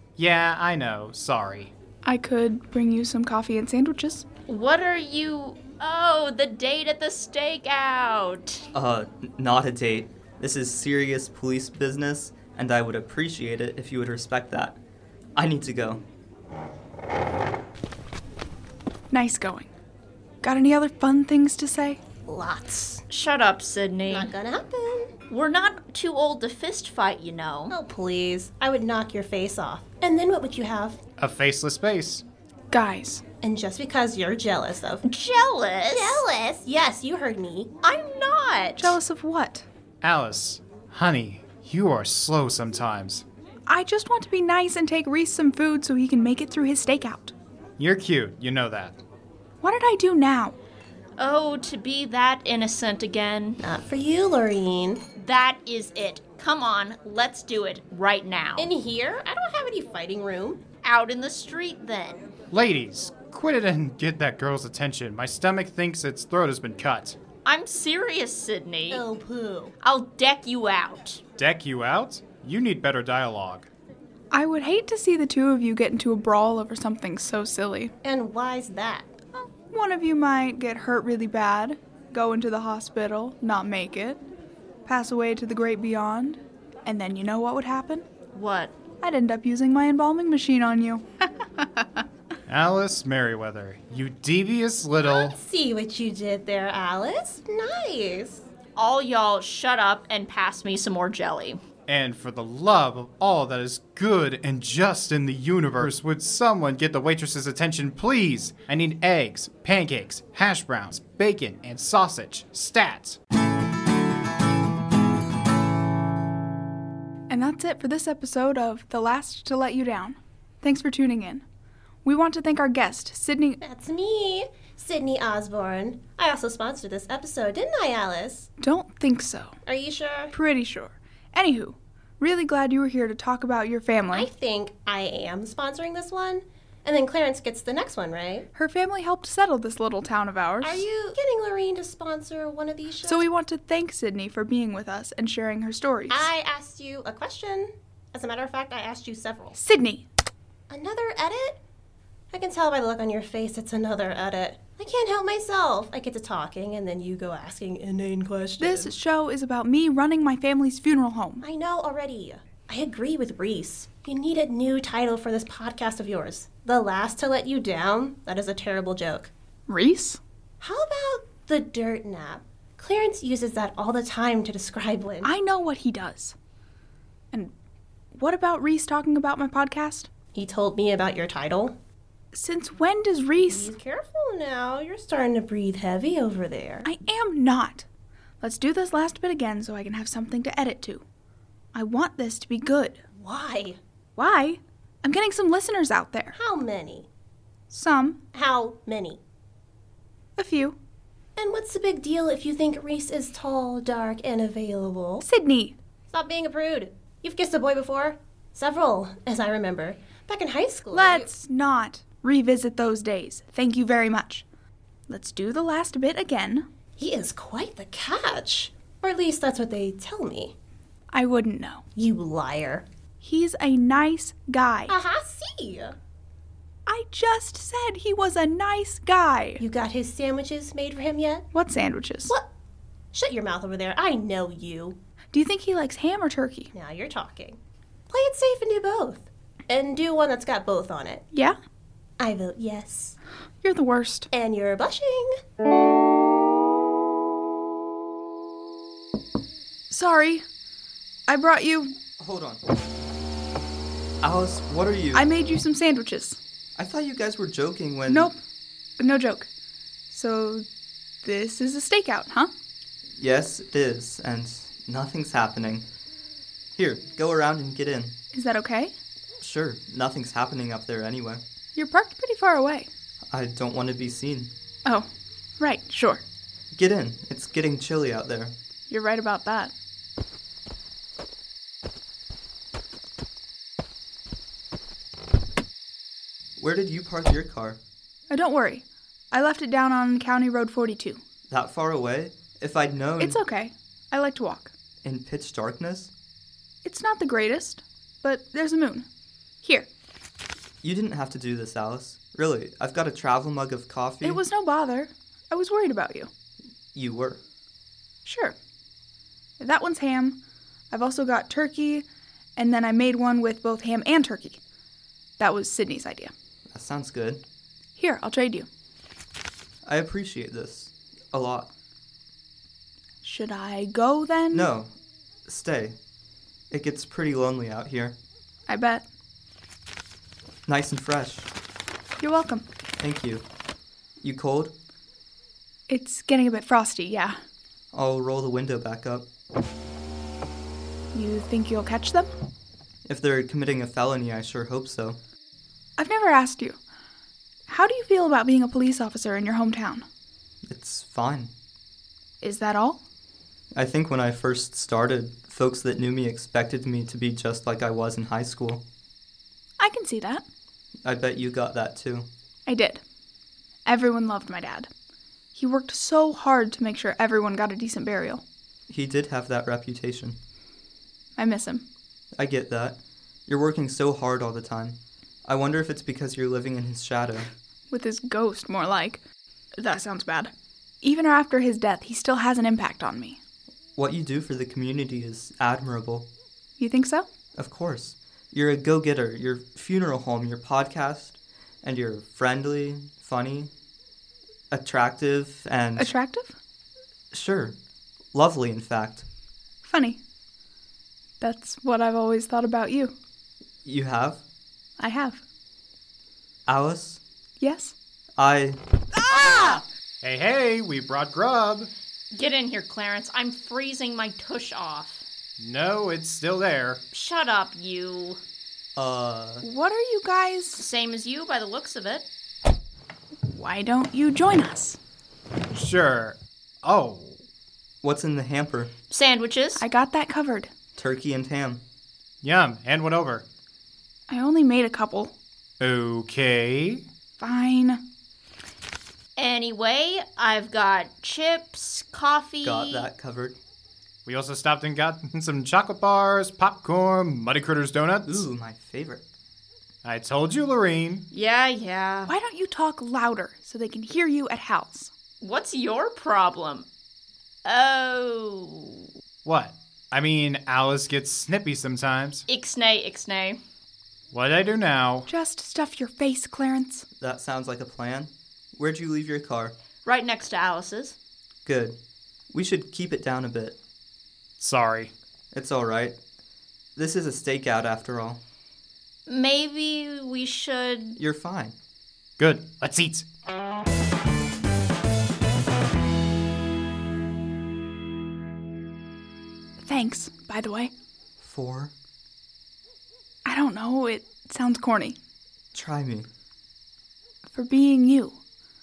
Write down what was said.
Yeah, I know. Sorry. I could bring you some coffee and sandwiches. What are you. Oh, the date at the stakeout! Uh, n- not a date. This is serious police business, and I would appreciate it if you would respect that. I need to go. Nice going. Got any other fun things to say? Lots. Shut up, Sydney. Not gonna happen. We're not too old to fist fight, you know. Oh, please. I would knock your face off. And then what would you have? A faceless face. Guys, And just because you're jealous of. Jealous? Jealous? Yes, you heard me. I'm not. jealous of what? Alice, honey, you are slow sometimes. I just want to be nice and take Reese some food so he can make it through his stakeout. You're cute, you know that. What did I do now? Oh, to be that innocent again. Not for you, Lorene. That is it. Come on, let's do it right now. In here? I don't have any fighting room. out in the street then. Ladies, quit it and get that girl's attention. My stomach thinks its throat has been cut. I'm serious, Sydney. Oh, poo. I'll deck you out. Deck you out? You need better dialogue. I would hate to see the two of you get into a brawl over something so silly. And why's that? Well, One of you might get hurt really bad, go into the hospital, not make it, pass away to the great beyond, and then you know what would happen? What? I'd end up using my embalming machine on you. Alice Merriweather, you devious little. See what you did there, Alice? Nice. All y'all shut up and pass me some more jelly. And for the love of all that is good and just in the universe, would someone get the waitress's attention, please? I need eggs, pancakes, hash browns, bacon, and sausage. Stats. And that's it for this episode of The Last to Let You Down. Thanks for tuning in. We want to thank our guest, Sydney. That's me. Sydney Osborne. I also sponsored this episode, didn't I, Alice? Don't think so. Are you sure? Pretty sure. Anywho, really glad you were here to talk about your I family. think I am sponsoring this one. And then Clarence gets the next one, right? Her family helped settle this little town of ours. Are you getting Lorraine to sponsor one of these shows? So we want to thank Sydney for being with us and sharing her stories. I asked you a question. As a matter of fact, I asked you several. Sydney, Another edit? I can tell by the look on your face it's another edit. I can't help myself. I get to talking and then you go asking inane questions. this show is about me running my family's funeral home. I know already. I agree with Reese. You need a new title for this podcast of yours. The Last to Let You Down? That is a terrible joke. Reese? How about the dirt nap? Clarence uses that all the time to describe Lynn. I know what he does. And what about Reese talking about my podcast? He told me about your title. Since when does Reese? Be careful now. You're starting to breathe heavy over there. I am not. Let's do this last bit again so I can have something to edit to. I want this to be good. Why? Why? I'm getting some listeners out there. How many? Some, How many? a few. And what's the big deal if you think Reese is tall, dark, and available? Sydney, Stop being a prude. You've kissed a boy before? Several, as I remember. Back in high school. you- let's not revisit those days. Thank you very much. Let's do the last bit again. He is quite the catch. Or at least that's what they tell me. I wouldn't know. You liar. He's a nice guy. Aha, see? I just said he was a nice guy. You got his sandwiches made for him yet? What sandwiches? What? Shut your mouth over there. I know you. Do you think he likes ham or turkey? Now you're talking. Play it safe and do both. And do one that's got both on it. Yeah? I vote yes. You're the worst. And you're blushing. Sorry. I brought you. Hold on. Alice, what are you? I made you some sandwiches. I thought you guys were joking when. Nope. No joke. So, this is a stakeout, huh? Yes, it is, and nothing's happening. Here, go around and get in. Is that okay? Sure, nothing's happening up there anyway. You're parked pretty far away. I don't want to be seen. Oh, right, sure. Get in. It's getting chilly out there. You're right about that. Where did you park your car? Oh, don't worry. I left it down on County Road 42. That far away? If I'd known. It's okay. I like to walk. In pitch darkness? It's not the greatest, but there's a moon. Here. You didn't have to do this, Alice. Really, I've got a travel mug of coffee. It was no bother. I was worried about you. You were. Sure. That one's ham. I've also got turkey, and then I made one with both ham and turkey. That was Sydney's idea. That sounds good. Here, I'll trade you. I appreciate this. A lot. Should I go then? No. Stay. It gets pretty lonely out here. I bet. Nice and fresh. You're welcome. Thank you. You cold? It's getting a bit frosty, yeah. I'll roll the window back up. You think you'll catch them? If they're committing a felony, I sure hope so. I've never asked you. How do you feel about being a police officer in your hometown? It's fine. Is that all? I think when I first started, folks that knew me expected me to be just like I was in high school. I can see that. I bet you got that too. I did. Everyone loved my dad. He worked so hard to make sure everyone got a decent burial. He did have that reputation. I miss him. I get that. You're working so hard all the time. I wonder if it's because you're living in his shadow. With his ghost, more like. That sounds bad. Even after his death, he still has an impact on me. What you do for the community is admirable. You think so? Of course. You're a go getter, your funeral home, your podcast, and you're friendly, funny, attractive, and Attractive? sure, lovely, in fact. Funny. That's what I've always thought about you. You have? I have. Alice? Yes? I. Hey, hey, we brought grub. Get in here, Clarence. I'm freezing my tush off. No, it's still there. Shut up, you. Uh. What are you guys? Same as you by the looks of it. Why don't you join us? Sure. Oh, What's in the hamper? Sandwiches. I got that covered. Turkey and ham. yum. Hand one over. I only made a couple. Okay. Fine. Anyway, I've got chips, coffee. Got that covered. We also stopped and got some chocolate bars, popcorn, Muddy Critters donuts. Ooh, my favorite. I told you, Lorene. Yeah, yeah. Why don't you talk louder so they can hear you at house? What's your problem? Oh. What? I mean, Alice gets snippy sometimes. Ixnay, Ixnay. What'd I do now? Just stuff your face, Clarence. That sounds like a plan. Where'd you leave your car? Right next to Alice's. Good. We should keep it down a bit. Sorry. It's alright. This is a stakeout after all. Maybe we should. You're fine. Good. Let's eat. Thanks, by the way. Four. I don't know, it sounds corny. Try me. For being you.